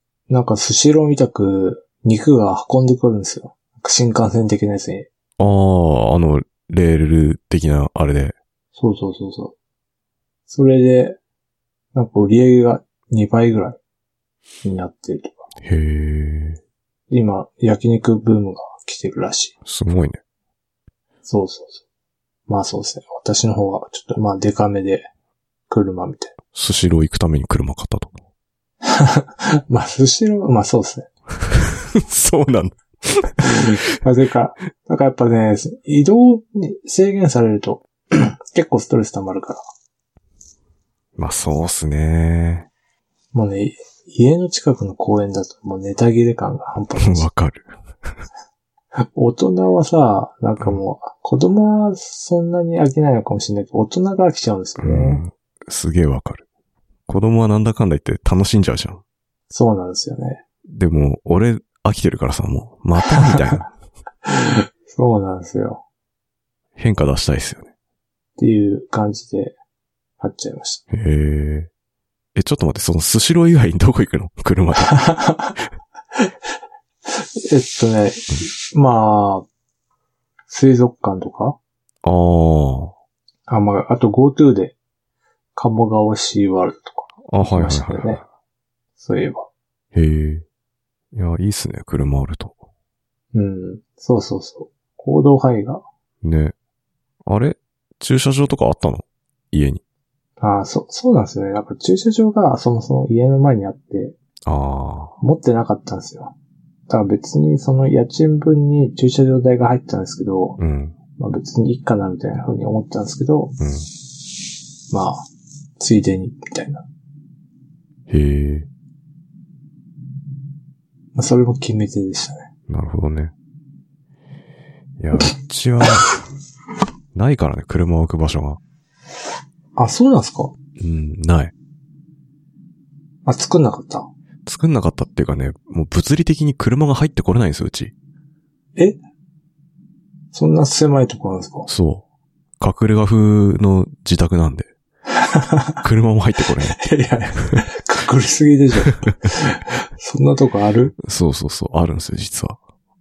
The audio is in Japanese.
なんかスシローみたく肉が運んでくるんですよ。なんか新幹線的なやつに。ああ、あの、レール的な、あれで。そうそうそうそう。それで、なんか売り上げが2倍ぐらいになってるとか。へえ、今、焼肉ブームが来てるらしい。すごいね。そうそうそう。まあそうですね。私の方がちょっとまあデカめで車みたいスシロー行くために車買ったと。な。 まあスシロー、まあそうです ね。 そうなんだ。まあ、てか、なんかやっぱね、移動に制限されると 結構ストレス溜まるから。まあそうっすね。もうね、い家の近くの公園だともうネタ切れ感が半端ない し わ。かる。大人はさ、なんかもう、子供はそんなに飽きないのかもしれないけど、大人が飽きちゃうんですようね。ん。すげえわかる。子供はなんだかんだ言って楽しんじゃうじゃん。そうなんですよね。でも、俺、飽きてるからさ、もう、またみたい なそうなんですよ。変化出したいっすよね。っていう感じで、買っちゃいましへえ。え、ちょっと待って、そのスシロー以外にどこ行くの 車で。た。えっとね、まあ、水族館とかあー。あ、まあ、あと GoTo で、鴨川シーワールドとか、あ、はいいまはしたいねはい。そういえば。へえ。いや、いいっすね、車あると。うん、そうそうそう。行動範囲がね。あれ駐車場とかあったの家に。ああ、そう、そうなんですよね。なんか駐車場がそもそも家の前にあって、ああ。持ってなかったんですよ。だから別にその家賃分に駐車場代が入ったんですけど、うん。まあ別にいいかなみたいな風に思ったんですけど、うん。まあ、ついでに、みたいな。へえ。まあそれも決め手でしたね。なるほどね。いや、うちは、ないからね、車を置く場所が。あ、そうなんですかうん、ない。あ、作んなかった。作んなかったっていうかね、もう物理的に車が入ってこれないんですよ、うち。そんな狭いところなんですかそう。隠れ家風の自宅なんで。車も入ってこれない。いやいや、隠れすぎでしょ。 そんなとこあるそうそうそう、あるんですよ、実は。